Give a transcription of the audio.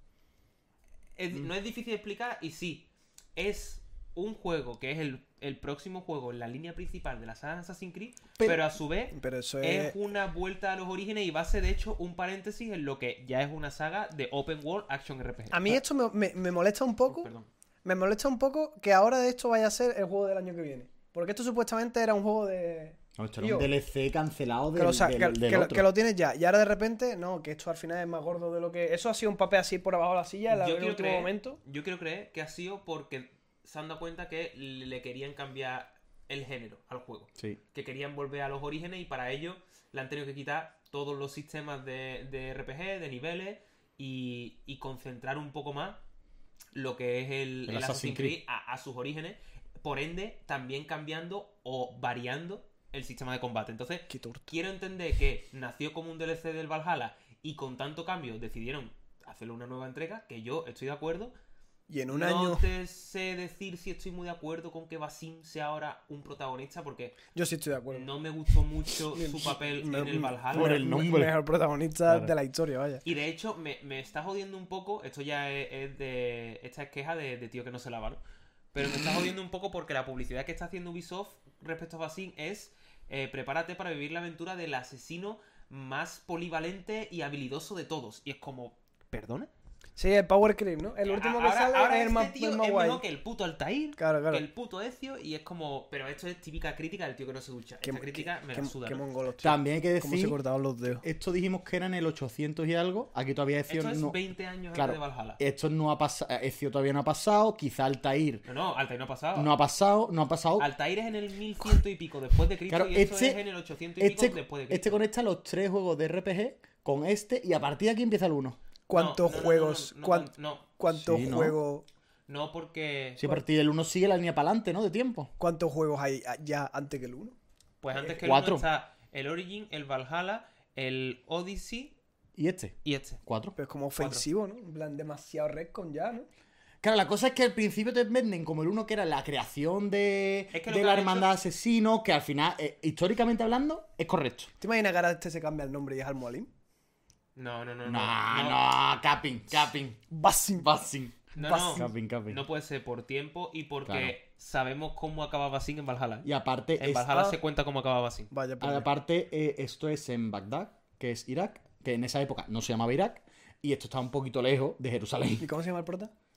es- Mm. No es difícil de explicar, y sí, es un juego que es el, el próximo juego en la línea principal de la saga Assassin's Creed, pero, Pero- a su vez pero eso es es... una vuelta a los orígenes y va a ser, de hecho, un paréntesis en lo que ya es una saga de Open World Action RPG. A mí esto me, me- me molesta un poco. Oh, Perdón. Me molesta un poco que ahora de esto vaya a ser el juego del año que viene. Porque esto supuestamente era un juego de. Vamos a echar Tío, un DLC cancelado que del, lo, sa- del- que- del que lo- otro. que lo tienes ya. Y ahora de repente, no, que esto al final es más gordo de lo que. Eso ha sido un papel así por abajo de la silla en la- en el último momento. yo quiero creer que ha sido porque se han dado cuenta que le querían cambiar el género al juego. Sí. Que querían volver a los orígenes y para ello le han tenido que quitar todos los sistemas de, de RPG, de niveles y, y concentrar un poco más lo que es el, El el Assassin's Assassin's Creed. Creed a, a sus orígenes. Por ende, también cambiando o variando el sistema de combate. Entonces, Qué torto. quiero entender que nació como un DLC del Valhalla y con tanto cambio decidieron hacerle una nueva entrega, que yo estoy de acuerdo. Y en un no año. te sé decir si estoy muy de acuerdo con que Basim sea ahora un protagonista, porque Yo sí estoy de acuerdo. no me gustó mucho Me- su papel me- en el Valhalla. Por el me- nombre. Mejor protagonista Claro. de la historia, vaya. Y de hecho, me, me está jodiendo un poco. Esto ya es, es de. Esta es queja de, de tío que no se lava, ¿no? Pero me está jodiendo un poco porque la publicidad que está haciendo Ubisoft respecto a Basim es. eh, prepárate para vivir la aventura del asesino más polivalente y habilidoso de todos. Y es como. ¿Perdona? Sí, el Power Creep, ¿no? El último que Ahora- sale ahora es el este más, tío el más es guay. mejor que el puto Altair. Claro, claro. Que el puto Ezio. Y es como. Pero esto es típica crítica del tío que no se ducha. Qué- Esta crítica me la qué- suda. qué ¿no? mongolos, tío. También hay que Cómo se decir, cortaban los dedos. esto dijimos que era en el 800 y algo, aquí todavía Ezio Esto es no... 20 años Claro. antes de Valhalla. Esto no ha pasado, Ezio todavía no ha pasado, quizá Altair No, no, Altair no ha pasado. no ha pasado, no ha pasado. Altair es en el 1100 y pico después de Cristo Oh. Claro, y esto este- es en el 800 y pico Este, después de este Cristo. conecta los tres juegos de RPG con este y a partir de aquí empieza el 1. ¿Cuántos No, no, no, juegos? No, no, cuán- no, ¿Cuántos Sí, ¿no? juegos? no, porque Sí, a partir del 1 sigue la línea para adelante, ¿no? De tiempo. ¿Cuántos juegos hay ah, ya antes que el 1? pues antes que Cuatro. el uno está el Origin, el Valhalla, el Odyssey ¿Y este? y este. Cuatro. Pero es Pues como ofensivo, ¿no? En plan, demasiado Redcon ya, ¿no? Claro, la cosa es que al principio te venden como el uno que era la creación de, Es que lo de que la han hermandad de asesino, que al final, eh, históricamente hablando, es correcto. ¿Te imaginas que ahora este se cambia el nombre y es Almohalim? No, no, no, No, no. no, capping, capping, Basim. passing. No, Basim. no. Capping, capping. No puede ser por tiempo y porque Claro. sabemos cómo acababa Sin en Valhalla. Y aparte, En es- Valhalla esta- se cuenta cómo acababa Sin. Vaya, pues, por a- Dios. aparte eh, esto es en Bagdad, que es Irak, que en esa época no se llamaba Irak, y esto está un poquito lejos de ¿Y Jerusalén. cómo se llama el prota?